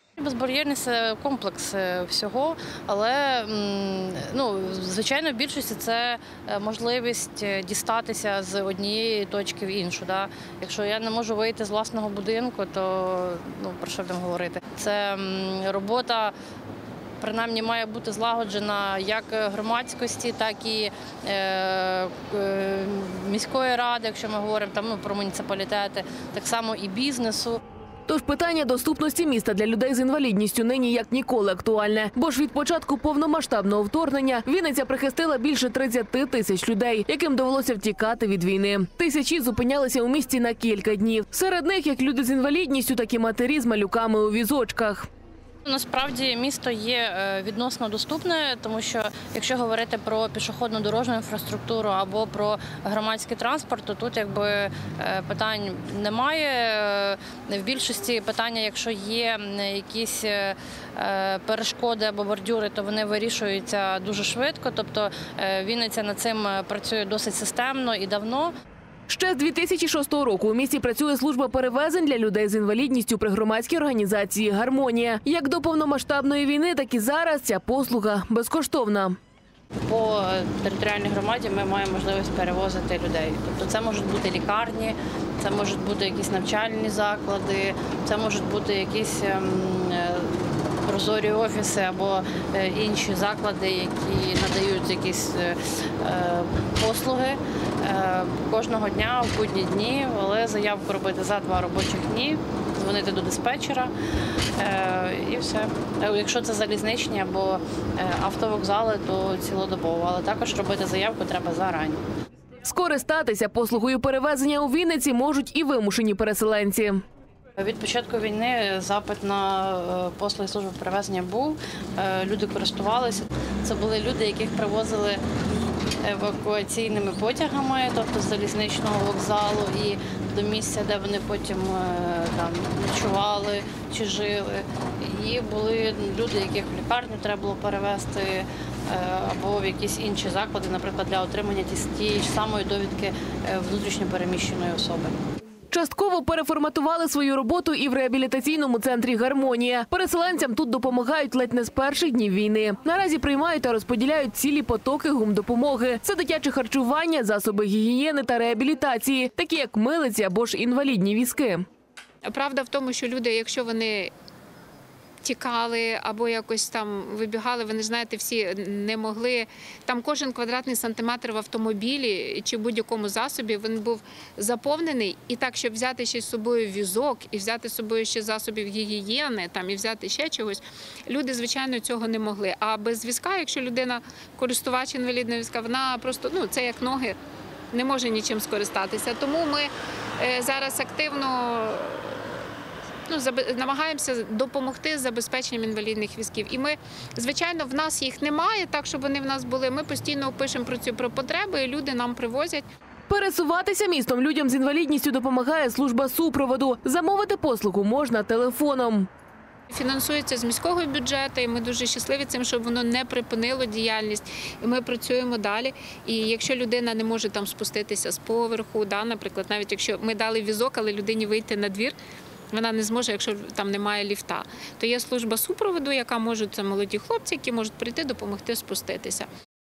Безбар'єрність це комплекс е, всього, але ну, звичайно, в більшості це е, можливість е, дістатися з однієї точки в іншу. Да? Якщо я не можу вийти з власного будинку, то ну, про що будемо говорити? Це робота. Принаймні має бути злагоджена як громадськості, так і е, е, міської ради, якщо ми говоримо там ну, про муніципалітети, так само і бізнесу. Тож питання доступності міста для людей з інвалідністю нині як ніколи актуальне. Бо ж від початку повномасштабного вторгнення Вінниця прихистила більше 30 тисяч людей, яким довелося втікати від війни. Тисячі зупинялися у місті на кілька днів. Серед них як люди з інвалідністю, так і матері з малюками у візочках. Насправді місто є е, відносно доступне, тому що якщо говорити про пішохідну дорожню інфраструктуру або про громадський транспорт, то тут якби е, питань немає. Е, В більшості питання, якщо є якісь перешкоди або бордюри, то вони вирішуються дуже швидко. Тобто Вінниця над цим працює досить системно і давно. Ще з 2006 року у місті працює служба перевезень для людей з інвалідністю при громадській організації Гармонія. Як до повномасштабної війни, так і зараз ця послуга безкоштовна. По територіальній громаді ми маємо можливість перевозити людей. Тобто це можуть бути лікарні, це можуть бути якісь навчальні заклади, це можуть бути якісь ем, е, прозорі офіси або е, інші заклади, які надають якісь е, послуги кожного дня в будні дні, але заявку робити за два робочих дні. Дзвонити до диспетчера е, і все. Е, Якщо це залізничні або е, автовокзали, то цілодобово, але також робити заявку треба зарані. Скористатися послугою перевезення у Вінниці можуть і вимушені переселенці. Від початку війни запит на послуги служби перевезення був. Люди користувалися. Це були люди, яких привозили евакуаційними потягами, тобто з залізничного вокзалу і до місця, де вони потім е, там ночували чи жили. І були люди, яких в лікарню треба було перевезти е, або в якісь інші заклади, наприклад, для отримання тієї самої довідки внутрішньопереміщеної внутрішньо переміщеної особи. Частково переформатували свою роботу і в реабілітаційному центрі Гармонія. Переселенцям тут допомагають ледь не з перших днів війни. Наразі приймають та розподіляють цілі потоки гумдопомоги. Це дитяче харчування, засоби гігієни та реабілітації, такі як милиці або ж інвалідні візки. Правда в тому, що люди, якщо вони тікали або якось там вибігали, вони знаєте, всі не могли. Там кожен квадратний сантиметр в автомобілі чи будь-якому засобі він був заповнений. І так, щоб взяти ще з собою візок і взяти з собою ще засобів гігієни, там і взяти ще чогось, люди, звичайно, цього не могли. А без візка, якщо людина користувач інвалідного візка, вона просто ну це як ноги. Не може нічим скористатися. Тому ми е, зараз активно ну, намагаємося допомогти з забезпеченням інвалідних візків. І ми, звичайно, в нас їх немає, так щоб вони в нас були. Ми постійно пишемо про цю про потреби, і люди нам привозять. Пересуватися містом людям з інвалідністю допомагає служба супроводу. Замовити послугу можна телефоном. Фінансується з міського бюджету, і ми дуже щасливі цим, щоб воно не припинило діяльність. І ми працюємо далі. І якщо людина не може там спуститися з поверху, да, наприклад, навіть якщо ми дали візок, але людині вийти на двір. Вона не зможе, якщо там немає ліфта. То є служба супроводу, яка може це молоді хлопці, які можуть прийти допомогти спуститися.